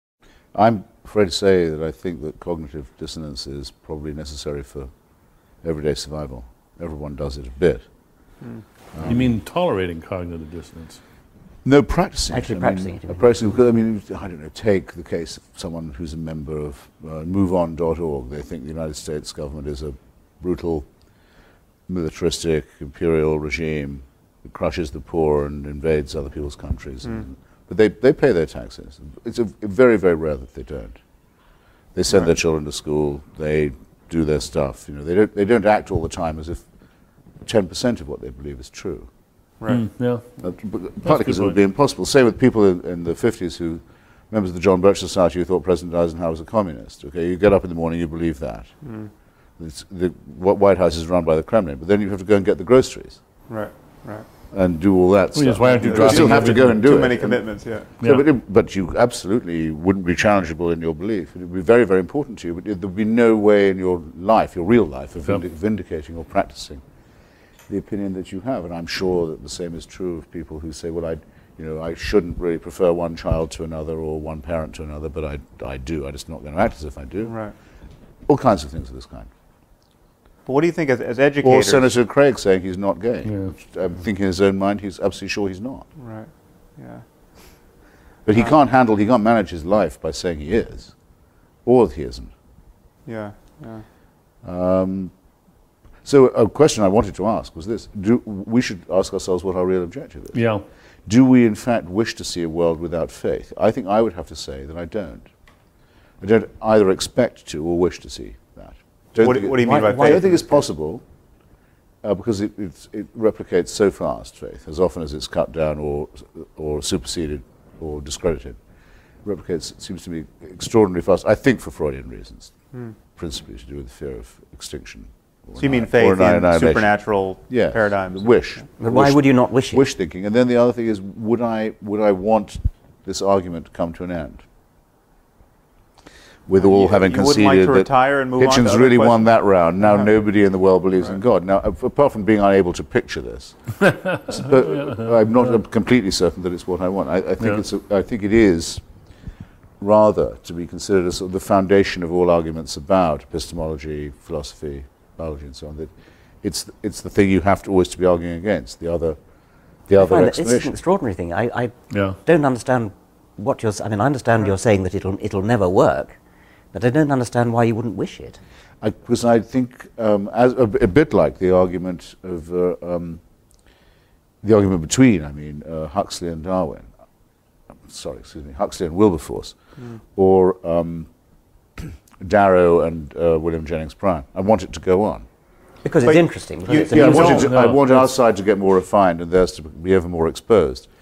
I'm afraid to say that I think that cognitive dissonance is probably necessary for everyday survival. Everyone does it a bit. Mm. Um, You mean tolerating cognitive dissonance? No, practicing. Actually I practicing Mean, it. uh, practicing because I mean, I don't know. Take the case of someone who's a member of uh, MoveOn.org. They think the United States government is a brutal, militaristic, imperial regime that crushes the poor and invades other people's countries. Hmm. Mm. And- but they, they pay their taxes. It's a, very very rare that they don't. They send their children to school. They do their stuff. You know, they don't they don't act all the time as if ten percent of what they believe is true. Right. Mm, yeah. Uh, b- partly a good because it would point. be impossible. Same with people in, in the 50s who, members of the John Birch Society, who thought President Eisenhower was a communist. Okay, you get up in the morning, you believe that. Hmm. Mm. It's, the Wh- White House is run by the Kremlin, but then you have to go and get the groceries Right. Right. and do all that Well, stuff. yes, why aren't you you still dropping have to go everything? and do Too it. many And- commitments. Yeah. yeah, Yeah. but, it- but you absolutely wouldn't be challengeable in your belief. It would be very, very important to you, but there would be no way in your life, your real life, of Yeah. vindic- vindicating or practicing the opinion that you have. And I'm sure that the same is true of people who say, well, I, you know, I shouldn't really prefer one child to another or one parent to another, but I, I do. I'm just not going to act as if I do. Right. All kinds of things of this kind. But what do you think as, as Or educators? Senator Craig saying he's not gay. Yeah. I'm thinking in his own mind, he's absolutely sure he's not. Right. Yeah. Uh, But he Right. can't handle, he can't manage his life by saying he is or that he isn't. Yeah. Yeah. Um, so a question I wanted to ask was this: Do we should ask ourselves what our real objective is? Yeah. Do we in fact wish to see a world without faith? I think I would have to say that I don't. I don't either expect to or wish to see that. Don't What do- think what do you mean by I don't faith? think it's possible uh, because it, it's, it replicates so fast. Faith, as often as it's cut down or or superseded or discredited, replicates it seems to me extraordinarily fast. I think for Freudian reasons Hmm. principally to do with the fear of extinction. or So you mean anni- or faith in annihilation. supernatural Yes, paradigms? the Wish. But why wish, would you not wish it? wish thinking? And then the other thing is, would I would I want this argument to come to an end? With all You- having you wouldn't conceded like to that retire and move on to Hitchens other really won questions? that round. Now Uh-huh. nobody in the world believes in Right. God. Now, a- apart from being unable to picture this, so, uh, I'm not uh, completely certain that it's what I want. I, I think Yeah. it's. A, I think it is rather to be considered as sort of the foundation of all arguments about epistemology, philosophy, biology, and so on. That it's it's the thing you have to always to be arguing against. The other, the I other find that It's an explanation. extraordinary thing. I, I Yeah. don't understand what you're. s- I mean, I understand you're saying that it'll it'll never work, but I don't understand why you wouldn't wish it. I, because I think um, as a, b- a bit like the argument of uh, um, the argument between, I mean, uh, Huxley and Darwin. Um, Sorry, excuse me, Huxley and Wilberforce, Hmm. or um, Darrow and uh, William Jennings Bryan. I want it to go on. Because But it's interesting. Because you- it's Yeah, I you amusing. want, don't it to, I know. want our side to get more refined and theirs to be ever more exposed.